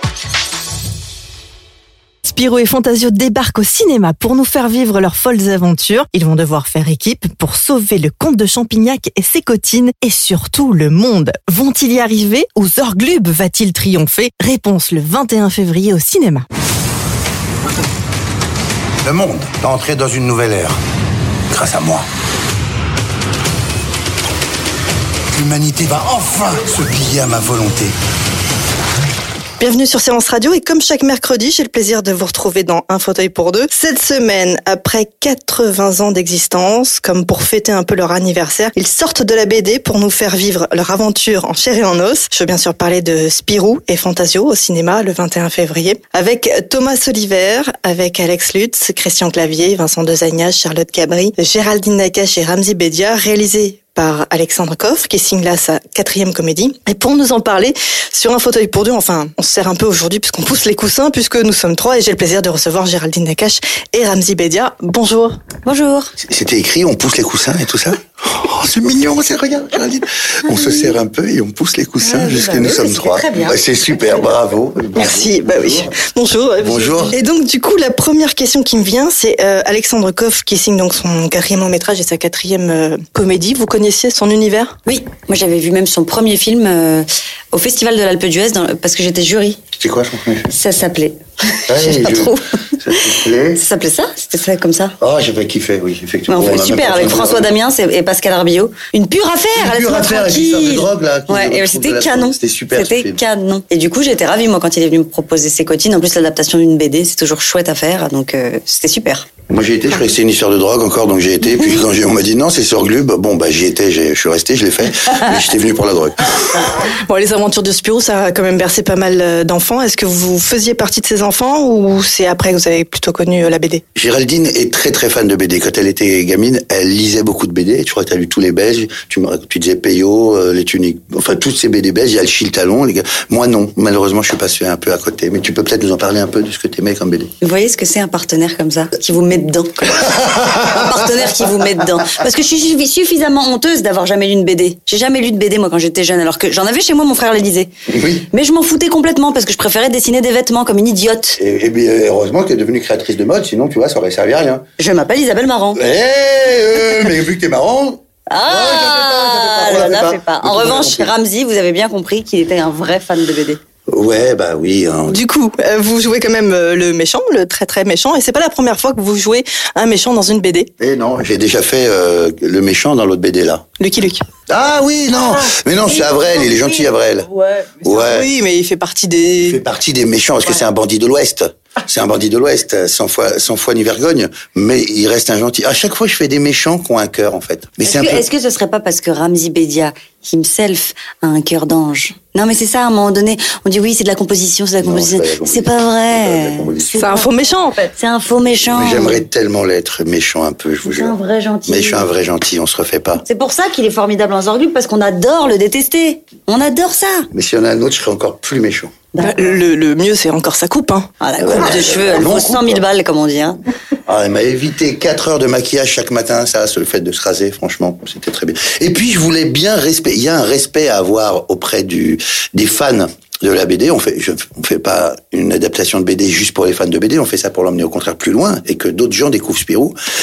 Spirou et Fantasio débarquent au cinéma pour nous faire vivre leurs folles aventures. Ils vont devoir faire équipe pour sauver le comte de Champignac et ses cotines et surtout le monde. Vont-ils y arriver ou Zorglub va-t-il triompher Réponse le 21 février au cinéma. Le monde va entrer dans une nouvelle ère, grâce à moi. L'humanité va enfin se plier à ma volonté. Bienvenue sur Séance Radio et comme chaque mercredi, j'ai le plaisir de vous retrouver dans Un fauteuil pour deux. Cette semaine, après 80 ans d'existence, comme pour fêter un peu leur anniversaire, ils sortent de la BD pour nous faire vivre leur aventure en chair et en os. Je veux bien sûr parler de Spirou et Fantasio au cinéma le 21 février, avec Thomas Oliver, avec Alex Lutz, Christian Clavier, Vincent Dezagna, Charlotte Cabri, Géraldine Nakache et Ramzi Bedia, réalisé par Alexandre Coffre, qui signe là sa quatrième comédie. Et pour nous en parler, sur un fauteuil pour deux, enfin, on se sert un peu aujourd'hui puisqu'on pousse les coussins, puisque nous sommes trois et j'ai le plaisir de recevoir Géraldine Nakache et Ramzi Bedia. Bonjour. Bonjour. C'était écrit, on pousse les coussins et tout ça Oh, c'est mignon, c'est regarde, Géraldine. On se serre un peu et on pousse les coussins Ouais, jusqu'à bah nous oui, sommes c'était trois. très bien. Bah, c'est super, bravo. Merci. Bah oui. Bonjour. Bonjour. Et donc du coup, la première question qui me vient, c'est euh, Alexandre Coff qui signe donc son quatrième long métrage et sa quatrième euh, comédie. Vous connaissiez son univers Oui, moi j'avais vu même son premier film euh, au Festival de l'Alpe d'Huez dans- parce que j'étais jury. C'est quoi son premier film Ça s'appelait. Ouais, je sais pas je- trop. Ça s'appelait Ça s'appelait ça C'était ça comme ça Oh, j'avais kiffé, oui, effectivement. Mais en fait, On a même super, pas avec fait François de- Damiens et et Pascal Arbillot. Une pure affaire, Une pure laisse-moi affaire, avec tranquille. l'histoire de drogue, là, qui Ouais, nous et retrouve c'était la- canon. c'était super, ce C'était film. canon. Et du coup, j'étais ravie, moi, quand il est venu me proposer ses cotines. En plus, l'adaptation d'une BD, c'est toujours chouette à faire. Donc, euh, c'était super. Moi j'ai été, je croyais que c'était une histoire de drogue encore, donc j'ai été. Puis quand j'ai- on m'a dit non, c'est sur Glub, bon bah j'y étais, j'ai- je suis resté, je l'ai fait, mais j'étais venu pour la drogue. Bon, les aventures de Spirou, ça a quand même bercé pas mal euh, d'enfants. Est-ce que vous faisiez partie de ces enfants ou c'est après que vous avez plutôt connu euh, la BD Géraldine est très très fan de BD. Quand elle était gamine, elle lisait beaucoup de BD. Tu crois que tu as lu tous les Belges. Tu, me- tu disais Peyo, euh, les tuniques, enfin toutes ces BD belges. Il y a le Chil Talon, les gars. Moi non, malheureusement je suis passé un peu à côté. Mais tu peux peut-être nous en parler un peu de ce que t'aimais comme BD. Vous voyez ce que c'est un partenaire comme ça, qui vous met dedans. quoi. un partenaire qui vous met dedans. Parce que je suis suffisamment honteuse d'avoir jamais lu une BD. J'ai jamais lu de BD moi quand j'étais jeune, alors que j'en avais chez moi, mon frère les lisait. Oui. Mais je m'en foutais complètement parce que je préférais dessiner des vêtements comme une idiote. Et, et bien, heureusement qu'elle est devenue créatrice de mode, sinon tu vois, ça aurait servi à rien. Je m'appelle Isabelle Marant. Eh, euh, mais vu que t'es marrant. Ah, ouais, je la fais pas, là, je la fais pas, on la fait là, pas. fais pas. Mais En tout le monde revanche, l'a compris. Ramsey, vous avez bien compris qu'il était un vrai fan de BD. Ouais, bah oui. hein. Du coup, euh, vous jouez quand même euh, le méchant, le très très méchant, et c'est pas la première fois que vous jouez un méchant dans une BD. Eh non, j'ai déjà fait euh, le méchant dans l'autre BD là. Lucky Luke. Ah oui, non. mais non, c'est Avrel, il est gentil Avrel. Ouais. Ouais. Oui, mais il fait partie Il fait des. partie des méchants parce que c'est un bandit de l'Ouest. C'est un bandit de l'Ouest, euh, sans foi, sans foi ni vergogne, mais il reste un gentil. À chaque fois, je fais des méchants qui ont un cœur, en fait. Mais Est-ce c'est que, un peu. est-ce que ce serait pas parce que Ramzi Bedia himself a un cœur d'ange Non, mais c'est ça, à un moment donné, on dit oui, c'est de la composition, c'est de la Non, c'est composition. C'est pas de la pas vrai. composition. C'est pas de la composition. C'est un faux méchant en fait. C'est un faux méchant. Mais J'aimerais tellement l'être méchant un peu, je vous C'est jure. un vrai gentil. Mais je suis un vrai gentil, on se refait pas. C'est pour ça qu'il est formidable en Zorglub, parce qu'on adore le détester. On adore ça. Mais s'il y en a un autre, je serais encore plus méchant. Bah, Le, le mieux, c'est encore sa coupe. Hein. Ah, la coupe de cheveux, elle Long vaut coupe, 100 000 hein. balles, comme on dit. hein. Ah, elle m'a évité 4 heures de maquillage chaque matin, ça, c'est le fait de se raser, franchement, c'était très bien. Et puis, je voulais bien respect. Il y a un respect à avoir auprès du, des fans de la BD. On fait, je, on fait pas une adaptation de BD juste pour les fans de BD. On fait ça pour l'emmener au contraire plus loin et que d'autres gens découvrent Spirou.